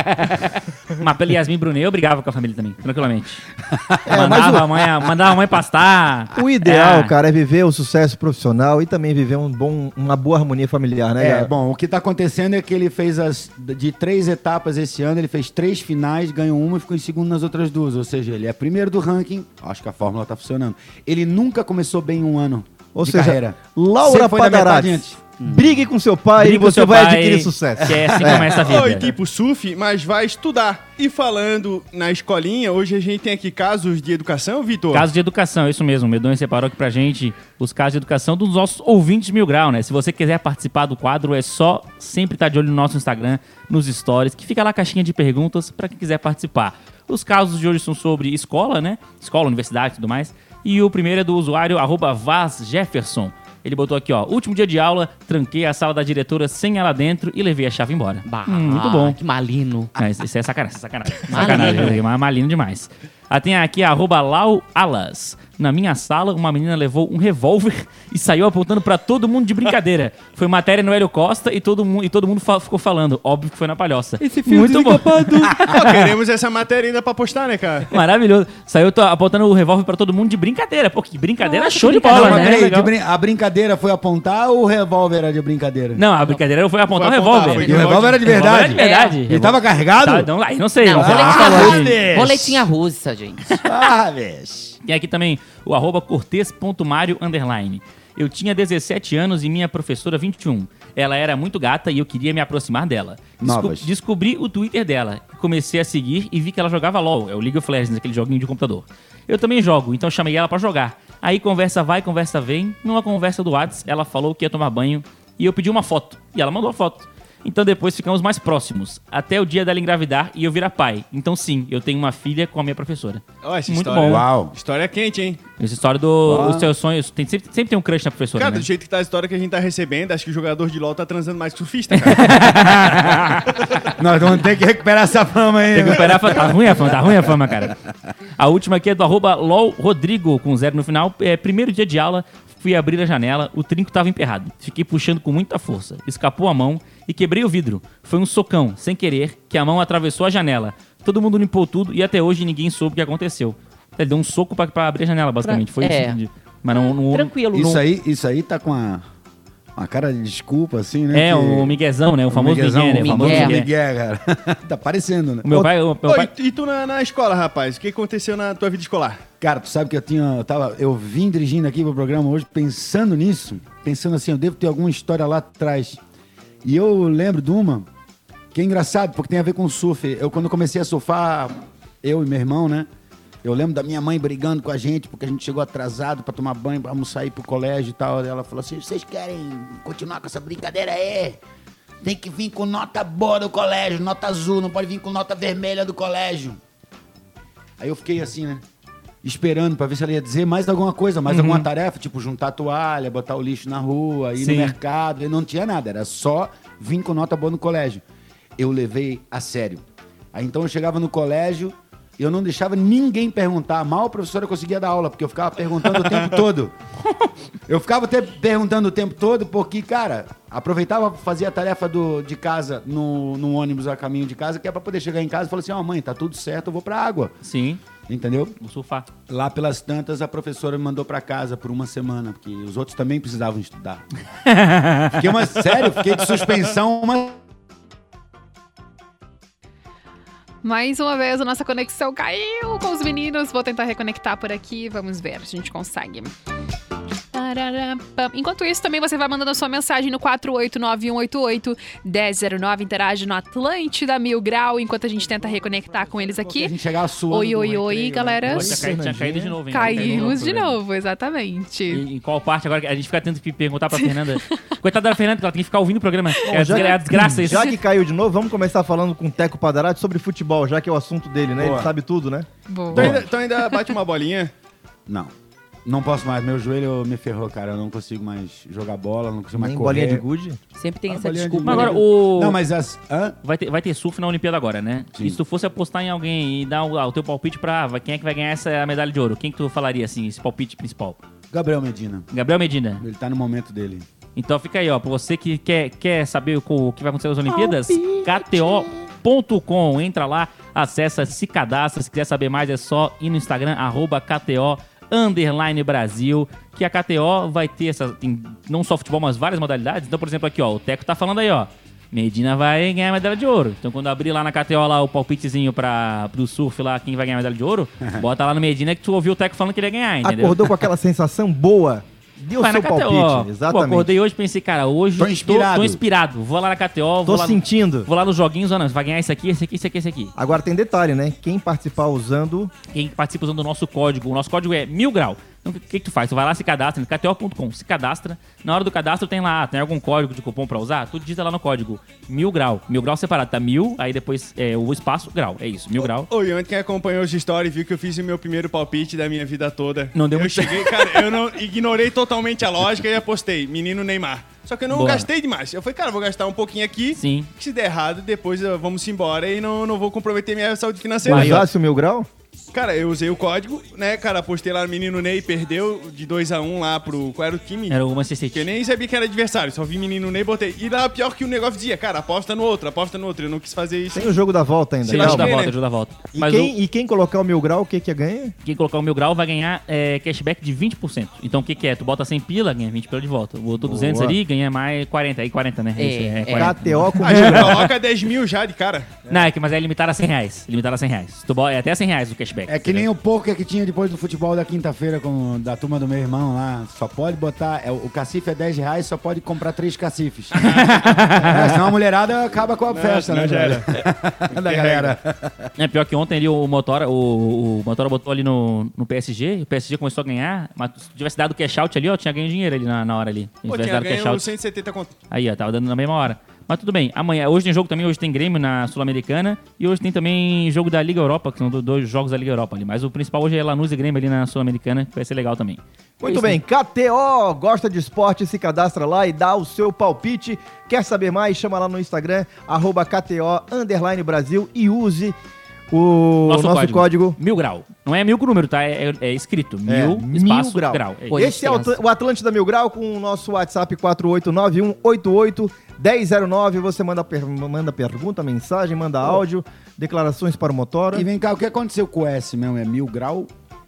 Mas pela Yasmin Brunet, eu brigava com a família também, tranquilamente. mas mandava, a mãe, mandava a mãe pastar. O ideal, É. cara, é viver o sucesso profissional e também viver um bom, uma boa harmonia familiar, né? É, cara? bom, o que tá acontecendo é que ele fez as. De três etapas esse ano, ele fez três finais, ganhou uma e ficou em segundo nas outras duas. Ou seja, ele é primeiro do ranking. Acho que a fórmula tá funcionando. Ele nunca começou bem um ano Ou de seja, carreira. Laura Sempre foi da metade Padarati, antes. brigue com seu pai Briga e com você seu vai pai, adquirir sucesso. Que é assim que começa a vida. Oi, tipo surf, mas vai estudar. E falando na escolinha, hoje a gente tem aqui casos de educação, Vitor. Caso de educação, é isso mesmo. O Medonho separou aqui pra gente os casos de educação dos nossos ouvintes mil grau, né? Se você quiser participar do quadro, é só sempre estar de olho no nosso Instagram, nos stories, que fica lá a caixinha de perguntas pra quem quiser participar. Os casos de hoje são sobre escola, né? Escola, universidade e tudo mais. E o primeiro é do usuário arroba VazJefferson. Ele botou aqui, ó. Último dia de aula, tranquei a sala da diretora sem ela dentro e levei a chave embora. Bah, ah, Hum, muito bom. Que malino. Não, isso, isso é sacanagem, sacanagem. Malino. sacanagem, mas malino demais. Ah, tem aqui arroba Lau Alas. Na minha sala, uma menina levou um revólver e saiu apontando pra todo mundo de brincadeira. Foi matéria no Hélio Costa e todo mundo, e todo mundo fa- ficou falando. Óbvio que foi na palhoça. Muito bom. Ó, queremos essa matéria ainda pra postar, né, cara? Maravilhoso. Saiu to- apontando o revólver pra todo mundo de brincadeira. Pô, que brincadeira Nossa, show que de bola, Não, mas né? peraí, Legal. de brin- a brincadeira foi apontar ou o revólver era de brincadeira? Não, a brincadeira foi apontar Foi o apontar, revólver. foi E o revólver era de Revólver verdade. era de verdade. Ele tava carregado? Tá, não, aí não sei. Não, não sei o que roletinha falou, russa. gente. Roletinha russa, gente. Ah, bicho. Tem aqui também o arroba cortez.mário underline. Eu tinha 17 anos e minha professora 21. Ela era muito gata e eu queria me aproximar dela. Novas. Descobri o Twitter dela, comecei a seguir e vi que ela jogava LOL, é o League of Legends, aquele joguinho de computador. Eu também jogo, então chamei ela pra jogar. Aí conversa vai, conversa vem. Numa conversa do Whats, ela falou que ia tomar banho e eu pedi uma foto. E ela mandou a foto. Então depois ficamos mais próximos, até o dia dela engravidar e eu virar pai. Então sim, eu tenho uma filha com a minha professora. Ó, essa Muito história. bom. Uau. História quente, hein? Essa história do os seus sonhos. Tem, sempre, sempre tem um crush na professora. Cara, né? do jeito que tá a história que a gente tá recebendo, acho que o jogador de LOL tá transando mais que surfista, cara. Nós vamos ter que recuperar essa fama aí. né? Tem que operar a fama. Tá ruim a fama, tá ruim a fama, cara. A última aqui é do arroba LOLRodrigo, com zero no final. É, primeiro dia de aula, fui abrir a janela, o trinco tava emperrado. Fiquei puxando com muita força. Escapou a mão e quebrei o vidro. Foi um socão, sem querer, que a mão atravessou a janela. Todo mundo limpou tudo e até hoje ninguém soube o que aconteceu. Ele deu um soco pra, pra abrir a janela, basicamente. Foi É. isso. Mas não, não, Tranquilo. Isso aí, isso aí tá com uma, uma cara de desculpa, assim, né? É, que- o miguezão, né? O famoso miguezão, migué, né? O famoso Migué. migué, cara. tá parecendo, né? O meu pai... O, meu Ô, pai... e tu- e tu na, na escola, rapaz? O que aconteceu na tua vida escolar? Cara, tu sabe que eu tinha. Eu, tava, eu vim dirigindo aqui pro programa hoje pensando nisso, pensando assim, eu devo ter alguma história lá atrás. E eu lembro de uma que é engraçado, porque tem a ver com surf. Eu, quando comecei a surfar, eu e meu irmão, né? Eu lembro da minha mãe brigando com a gente, porque a gente chegou atrasado pra tomar banho, pra almoçar ir pro colégio e tal. E ela falou assim: vocês querem continuar com essa brincadeira aí? Tem que vir com nota boa do colégio, nota azul, não pode vir com nota vermelha do colégio. Aí eu fiquei assim, né? Esperando pra ver se ela ia dizer mais alguma coisa, mais alguma tarefa, tipo juntar toalha, botar o lixo na rua, ir Sim. no mercado. E não tinha nada, era só vir com nota boa no colégio. Eu levei a sério. Aí então eu chegava no colégio e eu não deixava ninguém perguntar. Mal a professora conseguia dar aula, porque eu ficava perguntando o tempo todo. Eu ficava até perguntando o tempo todo, porque, cara, aproveitava pra fazer a tarefa do, de casa no, no ônibus a caminho de casa, que é pra poder chegar em casa e falar assim, ó, mãe, tá tudo certo, eu vou pra água. Sim, Entendeu? vou surfar. Lá pelas tantas, a professora me mandou pra casa por uma semana, porque os outros também precisavam estudar. fiquei uma. Sério, fiquei de suspensão uma. Mais uma vez a nossa conexão caiu com os meninos. Vou tentar reconectar por aqui. Vamos ver se a gente consegue. Pararapam. Enquanto isso, também você vai mandando a sua mensagem no 489-188-1009. Interage no Atlântida Mil Grau, enquanto a gente tenta reconectar com eles A aqui. gente chegava suando. Oi, do oi, oi, recreio, né? galera. Olha, tinha caído- tinha caído de novo, hein? Caímos de Programa. novo, exatamente. Em, em qual parte agora? A gente fica tendo que perguntar pra Fernanda. Coitada da Fernanda, que ela tem que ficar ouvindo o programa. é, a já desgra- que- a desgraça isso. Já que caiu de novo, vamos começar falando com o Teco Padarati sobre futebol, já que é o assunto dele, né? Ele Boa. sabe tudo, né? Boa. Tu ainda, tu Então ainda bate uma bolinha? Não. Não posso mais. Meu joelho me ferrou, cara. Eu não consigo mais jogar bola, não consigo mais Nem correr. bolinha de gude. Sempre tem Ah, essa bolinha de desculpa. Mas agora né? o. Não, mas as. Hã? Vai ter, vai ter surf na Olimpíada agora, né? Sim. E se tu fosse apostar em alguém e dar o, ah, o teu palpite pra vai- quem é que vai ganhar essa medalha de ouro? Quem que tu falaria, assim, esse palpite principal? Gabriel Medina. Gabriel Medina. Ele tá no momento dele. Então fica aí, ó. Pra você que quer, quer saber o que vai acontecer nas Olimpíadas, KTO.com. Entra lá, acessa, se cadastra. Se quiser saber mais, é só ir no Instagram, arroba KTO underline Brasil, que a KTO vai ter essa, tem não só futebol, mas várias modalidades. Então, por exemplo, aqui, ó, o Teco tá falando aí, ó. Medina vai ganhar a medalha de ouro. Então, quando abrir lá na KTO lá, o palpitezinho pra, pro surf lá, quem vai ganhar a medalha de ouro, bota lá no Medina que tu ouviu o Teco falando que ele ia ganhar, entendeu? Acordou com aquela sensação boa. Deu Vai seu na KTO. palpite. Pô, Exatamente. acordei hoje e pensei, cara, hoje Tô eu inspirado. Tô, inspirado. Vou lá na KTO, vou, Tô lá, sentindo. vou lá nos joguinhos, ó, não, vai ganhar esse aqui, esse aqui, esse aqui, esse aqui. Agora tem detalhe, né? Quem participar usando Quem participa usando o nosso código, o nosso código é mil grau. Então, o que, que tu faz? Tu vai lá, se cadastra, no KTO.com, se cadastra. Na hora do cadastro tem lá, ah, tem algum código de cupom pra usar? Tu digita lá no código mil grau. Mil grau separado, tá mil, aí depois é, o espaço, grau. É isso, mil grau. Oi, ontem quem acompanhou os stories viu que eu fiz o meu primeiro palpite da minha vida toda. Não deu Eu muito cheguei, cara, eu não ignorei totalmente a lógica e apostei. Menino Neymar. Só que eu não Boa. gastei demais. Eu falei, cara, vou gastar um pouquinho aqui. Sim. que Se der errado, depois eh, vamos embora e não, não vou comprometer minha saúde financeira. usasse o mil grau, Cara, eu usei o código, né, cara? Apostei lá no menino Ney, perdeu de 2x1 lá pro. Qual era o time? Era o Manchester Que eu City. nem sabia que era adversário, só vi menino Ney, botei. E lá, pior que o negócio dizia, cara, aposta no outro, aposta no outro. Eu não quis fazer isso. tem o jogo da volta ainda. Sim, Calma. acho Ajuda a que- volta, ajuda a volta. E, Mas quem, e quem colocar o mil grau, o que que ganha? Quem colocar o mil grau vai ganhar é, cashback de 20%. Então o que, que é? Tu bota 100 pila, ganha 20 pila de volta. O outro 200 ali ganha mais 40. Aí 40, né? É, é. KTO com Aí já coloca 10 mil já de cara. Não, é que, mas é limitado a 100 reais. Limitado a 100 reais. Tu bota, é até 100 reais o cashback. É que nem entendeu? o poker que tinha depois do futebol da quinta-feira com da turma do meu irmão lá. Só pode botar. é, o cacife é 10 reais, só pode comprar três cacifes. é, senão a mulherada acaba com a festa, né? senão já velho? da galera. É pior que ontem ali o Motora, o, o Motora botou ali no, no PSG, o PSG começou a ganhar, mas se tivesse dado cash out ali, ó, tinha ganho dinheiro ali na, na hora ali. Se Pô, tivesse tinha dado cash ganho out. 170 conto. Aí, ó, tava dando na mesma hora. Mas tudo bem, amanhã, hoje tem jogo também, hoje tem Grêmio na Sul-Americana e hoje tem também jogo da Liga Europa, que são do- dois jogos da Liga Europa ali. Mas o principal hoje é Lanús e Grêmio ali na Sul-Americana, que vai ser legal também. Muito bem, KTO, gosta de esporte, se cadastra lá e dá o seu palpite. Quer saber mais? Chama lá no Instagram, arroba KTO, underline Brasil e use o nosso, código. Mil grau. Não é mil com número, tá? É, é- é escrito. Mil, É, espaço, grau. É isso. Esse é o, Atl- o Atlântida Mil Grau com o nosso WhatsApp 4891881009. Você manda, per- manda pergunta, mensagem, manda áudio, declarações para o Motora. E vem cá, o que aconteceu com o S mesmo? É mil grau?